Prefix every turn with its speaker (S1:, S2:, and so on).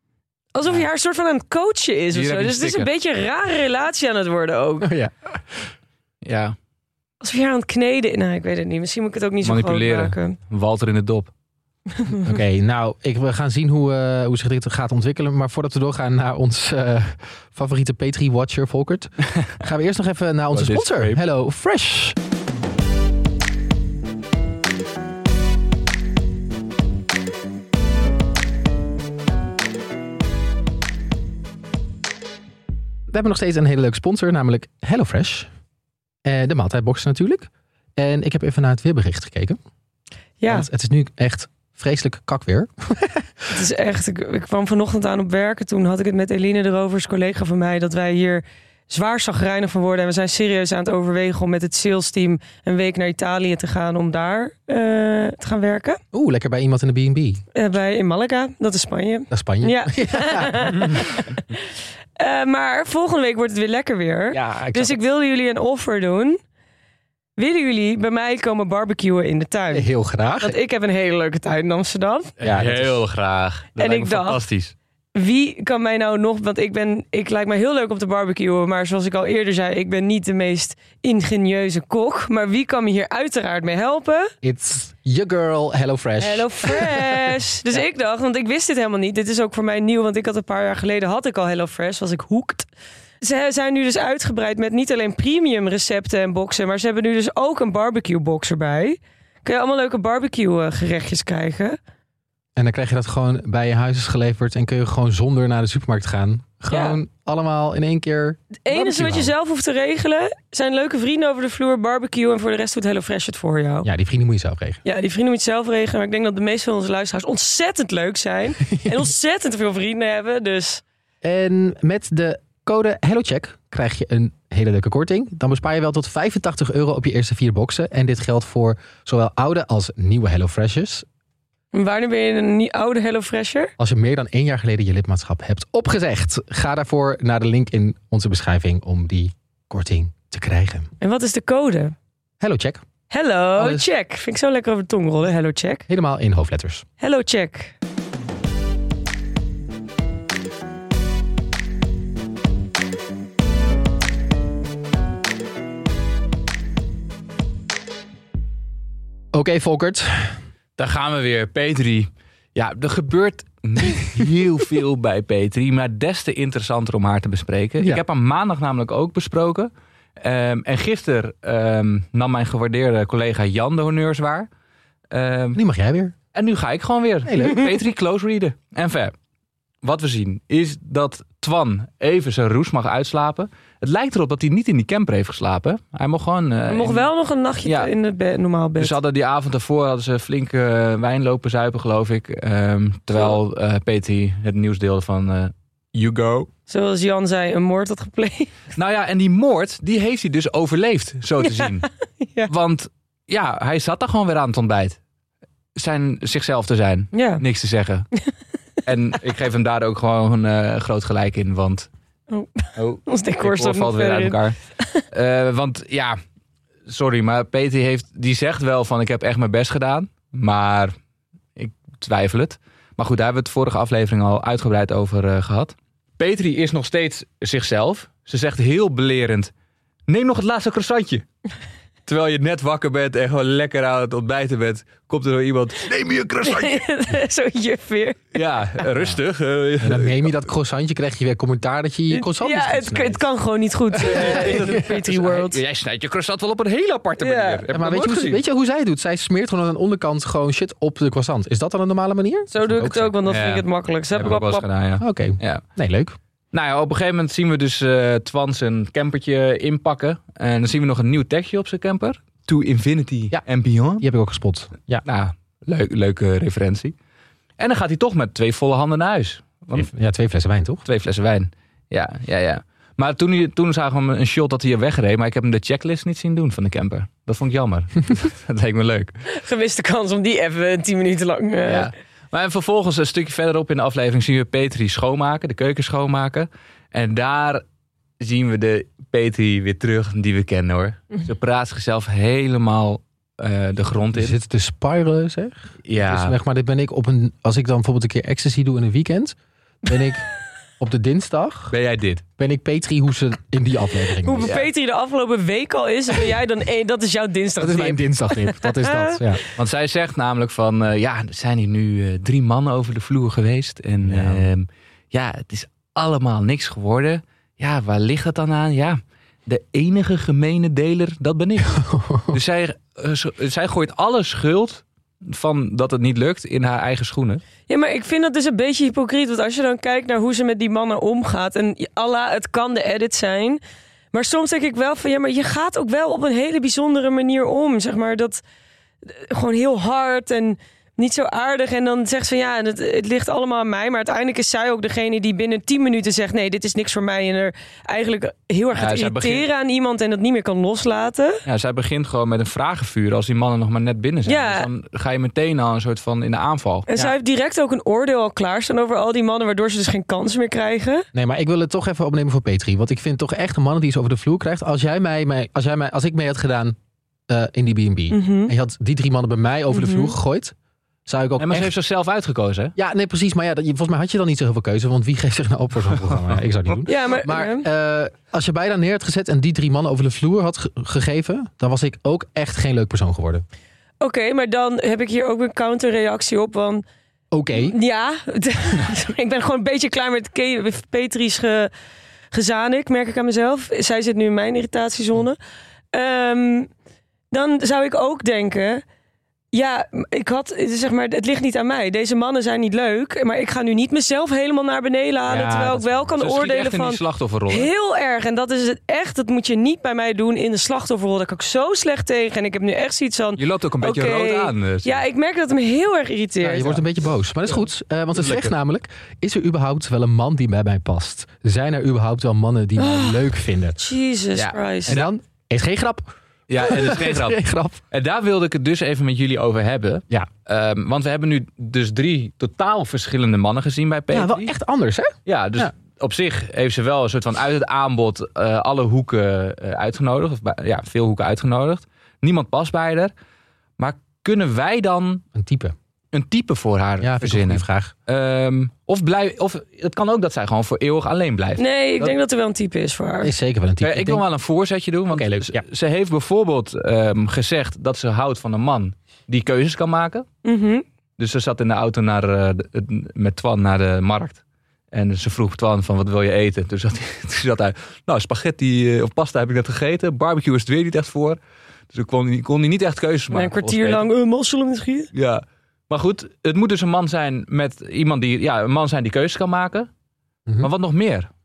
S1: Alsof je haar een soort van aan het coachen is.
S2: Hier
S1: Of
S2: heb
S1: zo.
S2: je
S1: Dus het is een
S2: sticker.
S1: beetje een rare relatie aan het worden ook.
S3: ja.
S2: Ja,
S1: Alsof je haar aan het kneden. Nou, ik weet het niet. Misschien moet ik het ook niet zo groot
S2: Manipuleren.
S1: maken.
S2: Walter in de dop.
S3: Oké, nou, ik, we gaan zien hoe, eh, hoe zich dit gaat ontwikkelen. Maar voordat we doorgaan naar ons eh, favoriete Petri-watcher, Volkert... gaan we eerst nog even naar onze
S2: Wat is
S3: sponsor.
S2: grape?
S3: Hello Fresh. hebben nog steeds een hele leuke sponsor, namelijk HelloFresh. Eh de maaltijdbox natuurlijk. En ik heb even naar het weerbericht gekeken.
S1: Ja,
S3: Want het is nu echt vreselijk kakweer.
S1: het is echt. Ik, ik kwam vanochtend aan op werken. Toen had ik het met Eline erover, is collega van mij, dat wij hier zwaar zagrijnig van worden. En we zijn serieus aan het overwegen om met het sales team een week naar Italië te gaan om daar eh, te gaan werken.
S3: Oeh, lekker bij iemand in de B&B.
S1: Eh, bij, in Malaga, dat is Spanje.
S3: Dat is Spanje.
S1: Ja. Eh, maar volgende week wordt het weer lekker weer.
S3: Ja, ik
S1: dus
S3: zou-
S1: ik wilde jullie een offer doen. Willen jullie bij mij komen barbecuen in de tuin?
S3: heel graag.
S1: Want ik heb een hele leuke tuin in Amsterdam.
S3: Ja, dat is-
S2: heel graag. Dat
S1: En
S2: lijkt
S1: ik
S2: me
S1: dacht-
S2: Fantastisch.
S1: Wie kan mij nou nog... Want ik ben... Ik lijkt mij heel leuk om te barbecuen. Maar zoals ik al eerder zei, ik ben niet de meest ingenieuze kok. Maar wie kan me hier uiteraard mee helpen?
S3: It's your girl, HelloFresh.
S1: Hello Fresh. dus ik dacht, want ik wist dit helemaal niet. Dit is ook voor mij nieuw, want ik had een paar jaar geleden had ik al Hello Fresh, was ik hoekt. Ze zijn nu dus uitgebreid met niet alleen premium recepten en boxen, maar ze hebben nu dus ook een barbecue box erbij. Kun je allemaal leuke barbecue eh, gerechtjes krijgen?
S3: En dan krijg je dat gewoon bij je huis is geleverd en kun je gewoon zonder naar de supermarkt gaan. Gewoon allemaal in één keer.
S1: Het enige wat je
S3: Barbecue.
S1: zelf hoeft te regelen zijn leuke vrienden over de vloer, barbecue en voor de rest doet Hello Fresh het voor jou.
S3: Ja, die vrienden moet je zelf regelen.
S1: Ja, die vrienden moet je zelf regelen, maar ik denk dat de meeste van onze luisteraars ontzettend leuk zijn en ontzettend veel vrienden hebben. Dus
S3: En met de code HelloCheck krijg je een hele leuke korting. Dan bespaar je wel tot 85 euro op je eerste vier boxen. En dit geldt voor zowel oude als nieuwe HelloFreshers.
S1: wanneer ben je een nie- oude Hello Fresher?
S3: Als je meer dan één jaar geleden je lidmaatschap hebt opgezegd, ga daarvoor naar de link in onze beschrijving om die korting te krijgen.
S1: En wat is de code?
S3: HelloCheck,
S1: Hello,
S3: Alles.
S1: check. Vind ik zo lekker over de tong rollen. Hello, check.
S3: helemaal in hoofdletters.
S1: Hello, check.
S3: Oké, Volkert.
S2: Daar gaan we weer, Petri. Ja, er gebeurt niet heel veel bij Petri, maar des te interessanter om haar te bespreken.
S3: Ja.
S2: Ik heb hem maandag namelijk ook besproken. Ehm, en gisteren ehm, nam mijn gewaardeerde collega Jan de honneurs waar. Ehm,
S3: Nu mag jij weer.
S2: En nu ga ik gewoon weer.
S3: Heel leuk.
S2: Petri close readen. En ver. Wat we zien is dat Twan even zijn roes mag uitslapen. Het lijkt erop dat hij niet in die camper heeft geslapen. Hij mocht gewoon... eh,
S1: We mocht
S2: in-
S1: wel nog een nachtje
S2: Ja.
S1: in het bed, normaal bed.
S2: Dus ze hadden die avond daarvoor hadden ze flink eh, wijn lopen zuipen, geloof ik. Ehm, terwijl eh, Petri het nieuws deelde van... eh, you go.
S1: Zoals Jan zei, een moord had gepleegd.
S2: Nou ja, en die moord, die heeft hij dus overleefd, zo te zien.
S1: ja.
S2: Want ja, hij zat daar gewoon weer aan het ontbijt. Zijn, zichzelf te zijn.
S1: Ja.
S2: niks te zeggen. en ik geef hem daar ook gewoon eh, groot gelijk in, want...
S1: Oh.
S2: Oh,
S1: Ons
S2: ik
S1: decor staat
S2: valt
S1: nog
S2: weer
S1: verder
S2: uit elkaar.
S1: in.
S2: Eh, want ja, sorry, maar Peter heeft, die zegt wel van ik heb echt mijn best gedaan, maar ik twijfel het. Maar goed, daar hebben we het vorige aflevering al uitgebreid over eh, gehad. Petri is nog steeds zichzelf. Ze zegt heel belerend, neem nog het laatste croissantje. Terwijl je net wakker bent en gewoon lekker aan het ontbijten bent, komt er door iemand, neem je een croissantje.
S1: Zo juf weer.
S2: Ja, rustig. eh.
S3: En dan neem je dat croissantje, krijg je weer commentaar dat je je croissant
S1: ja,
S3: niet goed
S1: het,
S3: snijdt.
S1: het kan gewoon niet goed eh, in de Petri World.
S2: Jij snijdt je croissant wel op een hele aparte
S1: Ja.
S2: manier.
S1: Ja,
S2: Heb ik
S3: Ja, maar
S2: nog
S3: weet je,
S2: nooit
S3: hoe,
S2: gezien.
S3: weet je hoe zij het doet? Zij smeert gewoon aan de onderkant gewoon shit op de croissant. Is dat dan een normale manier?
S1: Zo doe ik het ook, want dan
S2: Ja.
S1: vind ik het makkelijkst.
S2: Heb ik ook wel eens gedaan, ja.
S3: Oké.
S2: Ja.
S3: Nee, leuk.
S2: Nou ja, op een gegeven moment zien we dus eh Twan zijn campertje inpakken. En dan zien we nog een nieuw tekstje op zijn camper. To infinity
S3: Ja.
S2: and beyond.
S3: Die heb ik ook gespot. Ja.
S2: Nou, leuk, leuke referentie. En dan gaat hij toch met twee volle handen naar huis. Want
S3: Ja, twee flessen wijn, toch?
S2: twee flessen wijn. Ja, ja, ja. Maar toen, hij- toen zagen we hem een shot dat hij er wegreed. Maar ik heb hem de checklist niet zien doen van de camper. Dat vond ik jammer. dat leek me leuk.
S1: Gemiste kans om die even tien minuten lang... eh,
S2: Ja. Maar en vervolgens een stukje verderop in de aflevering zien we Petri schoonmaken, de keuken schoonmaken. En daar zien we de Petri weer terug die we kennen hoor. Ze praat zichzelf helemaal eh, de grond
S3: Er
S2: in.
S3: zitten te spiralen, zeg. Dus
S2: Ja,
S3: zeg maar, dit ben ik op een... Als ik dan bijvoorbeeld een keer ecstasy doe in een weekend... ben ik op de dinsdag...
S2: ben jij dit?
S3: ben ik Petri hoe ze in die aflevering
S1: Hoe
S3: was.
S1: Petri de afgelopen week al is, ben jij dan... eh, dat is jouw dinsdag.
S3: Dat is mijn dinsdagtip. Dat is dat, ja.
S2: Want zij zegt namelijk van, eh, ja, er zijn hier nu eh, drie mannen over de vloer geweest. En
S3: Ja.
S2: ehm, ja, het is allemaal niks geworden. Ja, waar ligt dat dan aan? Ja, de enige gemene deler, dat ben ik. dus zij, eh, zo- zij gooit alle schuld van dat het niet lukt in haar eigen schoenen.
S1: Ja, maar ik vind dat dus een beetje hypocriet. Want als je dan kijkt naar hoe ze met die mannen omgaat. En Allah, het kan de edit zijn. Maar soms denk ik wel van ja, maar je gaat ook wel op een hele bijzondere manier om. Zeg maar dat eh, gewoon heel hard en niet zo aardig. En dan zegt ze van ja, en het, het ligt allemaal aan mij. Maar uiteindelijk is zij ook degene die binnen 10 minuten zegt: nee, dit is niks voor mij. En er eigenlijk heel erg
S2: Ja,
S1: gaat
S2: zij begint-
S1: irriteren aan iemand en dat niet meer kan loslaten.
S2: Ja, zij begint gewoon met een vragenvuur als die mannen nog maar net binnen zijn.
S1: Ja.
S2: Dus dan ga je meteen al een soort van in de aanval.
S1: En zij heeft direct ook een oordeel al klaarstaan over al die mannen, waardoor ze dus geen kansen meer krijgen.
S3: Nee, maar ik wil het toch even opnemen voor Petri. Want ik vind toch echt een man die ze over de vloer krijgt. Als, jij mij, mij, als, jij mij, als ik mee had gedaan eh, in die B&B...
S2: Mhm.
S3: en je had die drie mannen bij mij over de vloer gegooid... zou ik ook
S2: Nee, Mhm. maar ze
S3: echt...
S2: heeft zichzelf uitgekozen, hè?
S3: Ja, nee, precies. Maar ja, dat- je- volgens mij had je dan niet zo heel veel keuze. Want wie geeft zich nou op voor zo'n programma? Ja, ik zou het niet doen.
S1: Ja, maar,
S3: Maar
S1: eh,
S3: eh, als je bijna neer had gezet en die drie mannen over de vloer had ge- gegeven... dan was ik ook echt geen leuk persoon geworden.
S1: Oké, maar dan heb ik hier ook een counterreactie op. Want
S3: Oké.
S1: ja, ik ben gewoon een beetje klaar met Ke- Petri's ge, gezanik, merk ik aan mezelf. Zij zit nu in mijn irritatiezone. Ehm, dan zou ik ook denken... Ja, ik had, zeg maar, het ligt niet aan mij. Deze mannen zijn niet leuk. Maar ik ga nu niet mezelf helemaal naar beneden halen.
S2: Ja,
S1: terwijl ik
S2: dat-
S1: wel kan
S2: ze schiet
S1: oordelen
S2: echt in
S1: van...
S2: die slachtofferrol. hè?
S1: Heel erg. En dat is het echt. Dat moet je niet bij mij doen in de slachtofferrol. Daar kan ik zo slecht tegen. En ik heb nu echt zoiets van...
S2: Je loopt ook een beetje
S1: Oké.
S2: rood aan. eh,
S1: Ja, ik merk dat het me heel erg
S3: Ja,
S1: irriteert.
S3: je wordt een beetje boos. Maar dat is goed, eh, want
S2: Dat
S3: het
S2: is
S3: zegt
S2: lekker.
S3: namelijk... is er überhaupt wel een man die bij mij past? Zijn er überhaupt wel mannen die mij leuk vinden?
S1: Jesus
S2: Ja.
S1: Christ.
S3: En dan is geen grap.
S2: Ja, en dat is geen grap.
S3: Geen grap.
S2: En daar wilde ik het dus even met jullie over hebben.
S3: Ja.
S2: Ehm, want we hebben nu dus drie totaal verschillende mannen gezien bij Petri.
S3: Ja, wel echt anders, hè?
S2: Ja, dus
S3: Ja.
S2: op zich heeft ze wel een soort van uit het aanbod eh, alle hoeken eh, uitgenodigd. Of, bij- ja, veel hoeken uitgenodigd. Niemand past bij haar. Maar kunnen wij dan
S3: Een type.
S2: een type voor haar
S3: Ja, vind ik een
S2: verzinnen?
S3: goede vraag.
S2: Ehm, of, blij, of het kan ook dat zij gewoon voor eeuwig alleen blijft.
S1: Nee, ik
S2: Dat-
S1: denk dat er wel een type is voor haar.
S3: Is zeker wel een type.
S2: Eh, ik wil wel een voorzetje doen. Want
S3: Oké, leuk,
S2: ze-
S3: ja.
S2: Ze heeft bijvoorbeeld ehm, gezegd dat ze houdt van een man die keuzes kan maken.
S1: Mhm.
S2: Dus ze zat in de auto naar, eh, de- het- met Twan naar de markt. En ze vroeg Twan van wat wil je eten? Toen zat, hij- toen zat hij, nou spaghetti eh, of pasta heb ik net gegeten. Barbecue is het weer niet echt voor. Dus toen kon hij, kon hij niet echt keuzes
S1: Maar
S2: maken.
S1: een kwartier
S2: volgens
S1: lang uh, mosselen misschien.
S2: Peter. Ja. Maar goed, het moet dus een man zijn met iemand die, ja, een man zijn die keuzes kan maken.
S3: Mhm.
S2: Maar wat nog meer?